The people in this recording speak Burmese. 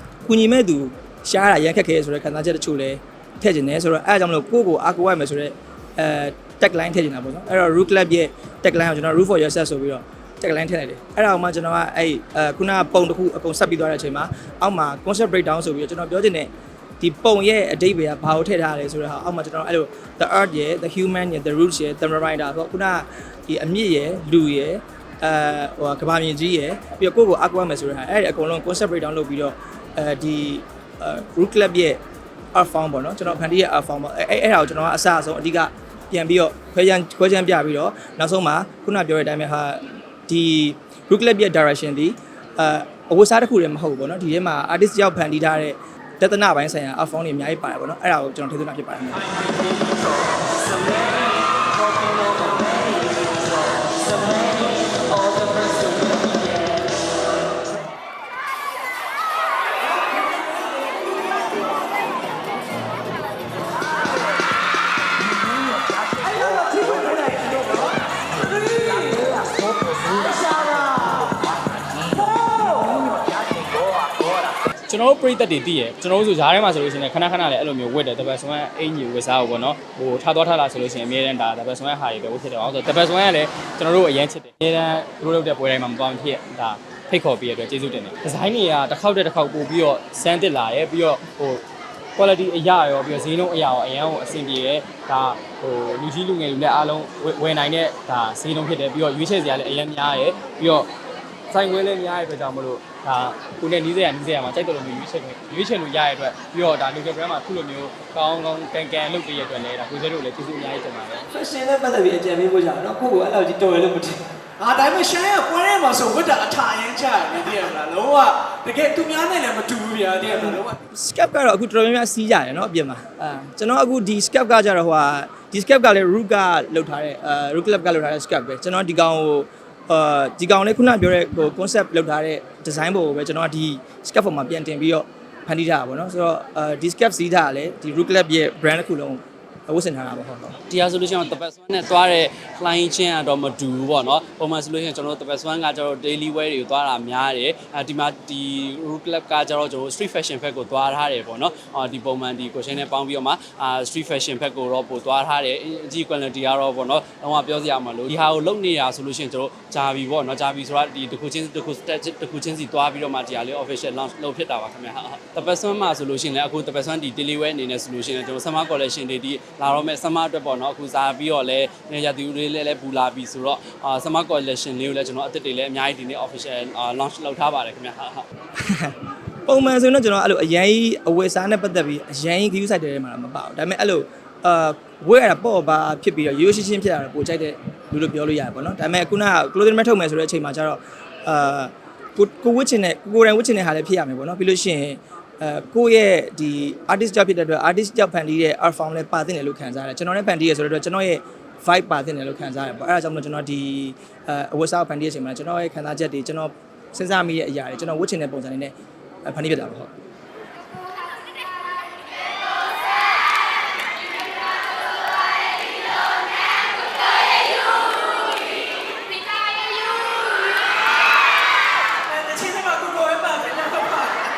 ကုညီမဲ့သူရှားတာရန်ခက်ခဲဆိုတဲ့ခံစားချက်တချို့လည်းထည့်ကျင်တယ်ဆိုတော့အဲ့အကြောင်းမလို့ကိုယ့်ကိုအားကိုးရမယ်ဆိုတော့အဲ tag line ထည့်ကျင်တာပေါ့နော်အဲ့တော့ root club ရဲ့ tag line ကိုကျွန်တော် root for yourself ဆိုပြီးတော့ tag line ထည့်လိုက်တယ်အဲ့ဒါအောင်မှကျွန်တော်ကအဲ့အဲခုနကပုံတစ်ခုအကုန်ဆက်ပြီးသွားတဲ့အချိန်မှာအောက်မှာ concept breakdown ဆိုပြီးတော့ကျွန်တော်ပြောချင်တဲ့ဒီပုံရဲ့အတိတ်ပဲကဘာကိုထည့်ထားလဲဆိုတော့အောက်မှာကျွန်တော်အဲ့လို the earth ရဲ့ the human ရဲ့ the roots ရဲ့ the reminder ဆိုတော့ခုနကဒီအမြင့်ရဲ့လူရဲ့ အဲဟိုကဘာမြင်ကြီးရယ်ပြီးတော့ကိုယ့်ကိုအကွာမယ်ဆိုတဲ့ဟာအဲ့ဒီအကုန်လုံး concept breakdown လုပ်ပြီးတော့အဲဒီအဲ root club ရဲ့ art form ပေါ့နော်ကျွန်တော်ဖန်တီးရဲ့ art form ပေါ့အဲအဲ့အဲ့ဒါကိုကျွန်တော်ကအစအဆုံးအဓိကပြန်ပြီးတော့ခွဲချမ်းခွဲချမ်းပြပြီးတော့နောက်ဆုံးမှာခုနပြောတဲ့အတိုင်းပဲဟာဒီ root club ရဲ့ direction ဒီအဲအဝတ်စားတစ်ခုတည်းမဟုတ်ဘူးပေါ့နော်ဒီထဲမှာ artist ရောက်ဖန်တီးထားတဲ့တသနာပိုင်းဆိုင်ရာ art form တွေအများကြီးပါတယ်ပေါ့နော်အဲ့ဒါကိုကျွန်တော်ထည့်သွင်းတာဖြစ်ပါတယ် ကျွန်တော်တို့ပြည်သက်တွေတည်ရကျွန်တော်တို့ဆိုဈားထဲမှာဆိုလို့ရှိရင်ခဏခဏလည်းအဲ့လိုမျိုးဝတ်တယ်တပတ်ဆွမ်းအင်ကြီးဝတ်စားဖို့ပေါ့နော်ဟိုထားသွားထားလာဆိုလို့ရှိရင်အမြဲတမ်းဒါတပတ်ဆွမ်းဟာတွေပဲဝတ်ဖြစ်တယ်အောင်ဆိုတပတ်ဆွမ်းကလည်းကျွန်တော်တို့အရင်ချစ်တယ်အမြဲတမ်းသူတို့လုပ်တဲ့ပွဲတိုင်းမှာမပေါင်းဖြစ်ဒါဖိတ်ခေါ်ပြီးရတဲ့အတွက်ကျေးဇူးတင်တယ်ဒီဇိုင်းတွေကတစ်ခေါက်တစ်ခေါက်ပို့ပြီးတော့စမ်းတစ်လာရဲပြီးတော့ဟို quality အရာရောပြီးတော့ဈေးနှုန်းအရာရောအရန်ကိုအဆင်ပြေရဲဒါဟိုလူကြီးလူငယ်လူလည်းအားလုံးဝယ်နိုင်တဲ့ဒါဈေးနှုန်းဖြစ်တယ်ပြီးတော့ရွေးချယ်စရာလည်းအရင်များရဲပြီးတော့ဆိုင်ခွဲလည်းများရတဲ့အတွက်ကြောင့်မလို့ ဒါကိုနဲ့နီးစရာနီးစရာမှာကြိုက်တယ်လို့မျိုးရွေးချယ်လို့ရွေးချယ်လို့ရရတဲ့အတွက်ပြီးတော့ဒါ local brand မှာခုလိုမျိုးကောင်းကောင်းကန်ကန်လုပ်ပေးရတဲ့အတွက်လည်းဒါကိုစဲတို့လည်းကျေးဇူးအများကြီးတင်ပါတယ် fashion နဲ့ပတ်သက်ပြီးအကြံပေးဖို့ကြတာเนาะကိုကိုအဲ့လောက်ကြီးတော်ရလို့မထင်အာဒါပေမဲ့ရှမ်းရဲ့ပွဲထဲမှာဆိုဝတ်တာအထာရင်ချရတယ်တည်ရမလားလုံးဝတကယ်သူများနဲ့လည်းမတူဘူးဗျာတည်ရမလားလုံးဝ scap ကတော့အခုတော်တော်များများစီးကြတယ်เนาะအပြင်မှာအဲကျွန်တော်အခုဒီ scap ကကြတော့ဟိုဟာဒီ scap ကလည်း root ကလောက်ထားတဲ့အဲ root club ကလောက်ထားတဲ့ scap ပဲကျွန်တော်ဒီကောင်ကို အာဒီကောင်လေးခုနပြောတဲ့ဟို concept လောက်ထားတဲ့ design ပုံကိုပဲကျွန်တော်ကဒီ scarf ပေါ်မှာပြန်တင်ပြီးတော့ဖန်တီးထားတာပေါ့နော်ဆိုတော့အာဒီ scarf စီးထားတာလည်းဒီ root club ရဲ့ brand တစ်ခုလုံး ဝတ်ဆင်ထားတာပေါ့ဟုတ်ဟုတ်တရားဆိုလို့ရှိရင်တပတ်ဆွမ်းနဲ့သွားတဲ့ client ချင်းကတော့မတူဘူးပေါ့နော်ပုံမှန်ဆိုလို့ရှိရင်ကျွန်တော်တို့တပတ်ဆွမ်းကကျတော့ daily wear တွေကိုသွားတာများတယ်အဲဒီမှာဒီ root club ကကျတော့ကျွန်တော်တို့ street fashion ဘက်ကိုသွားထားတယ်ပေါ့နော်အာဒီပုံမှန်ဒီ question နဲ့ပေါင်းပြီးတော့မှအာ street fashion ဘက်ကိုတော့ပို့သွားထားတယ်အကြီး quality ကတော့ပေါ့နော်တော့ပြောစရာမလိုဒီဟာကိုလုံနေတာဆိုလို့ရှိရင်ကျွန်တော်ဂျာဘီပေါ့နော်ဂျာဘီဆိုတာဒီတစ်ခုချင်းတစ်ခု step တစ်ခုချင်းစီသွားပြီးတော့မှဒီဟာလေး official launch လုပ်ဖြစ်တာပါခင်ဗျာဟုတ်တပတ်ဆွမ်းမှာဆိုလို့ရှိရင်လည်းအခုတပတ်ဆွမ်းဒီ daily wear အနေနဲ့ဆိုလို့ရှိရင်ကျွန်တော် summer collection တွေဒီလာတော့မဲ့ summer အတွက်ပေါ့နော်အခုစားပြီးတော့လည်းနေရာတီဦးလေးလည်းလည်းပူလာပြီဆိုတော့အာ summer collection လေးကိုလည်းကျွန်တော်အသစ်တွေလည်းအများကြီးဒီနေ့ official launch လုပ်ထားပါတယ်ခင်ဗျာဟုတ်ဟုတ်ပုံမှန်ဆိုရင်တော့ကျွန်တော်အဲ့လိုအရင်ကြီးအဝယ်စားနဲ့ပတ်သက်ပြီးအရင်ကြီး view site တွေထဲမှာတော့မပါဘူးဒါပေမဲ့အဲ့လိုအာဝယ်ရတာပေါ့ပါဖြစ်ပြီးတော့ရိုးရိုးရှင်းရှင်းဖြစ်တာတော့ပိုကြိုက်တဲ့လူလို့ပြောလို့ရတယ်ပေါ့နော်ဒါပေမဲ့ခုနက clothing မဲ့ထုတ်မယ်ဆိုတဲ့အချိန်မှာကျတော့အာကိုကိုဝစ်ချင်တဲ့ကိုကိုယ်တိုင်ဝစ်ချင်တဲ့ဟာလည်းဖြစ်ရမယ်ပေါ့နော်ပြီးလို့ရှိရင် အဲကိုယ့်ရဲ့ဒီ artist ကြောင့်ဖြစ်တဲ့အတွက် artist ကြောင့်ဖန်တီးတဲ့ art form လည်းပါတင်တယ်လို့ခံစားရတယ်ကျွန်တော်လည်းဖန်တီးရဆိုတော့ကျွန်တော်ရဲ့ vibe ပါတင်တယ်လို့ခံစားရတယ်ပေါ့အဲ့ဒါကြောင့်မလို့ကျွန်တော်ဒီအဲအဝတ်စားကိုဖန်တီးရချိန်မှာကျွန်တော်ရဲ့ခံစားချက်တွေကျွန်တော်စဉ်းစားမိတဲ့အရာတွေကျွန်တော်ဝတ်ချင်တဲ့ပုံစံတွေနဲ့ဖန်တီးပြတာပေါ့ဟုတ်တချင်းတွေမှာကိုကိုပဲပါပြန်တော့ပါ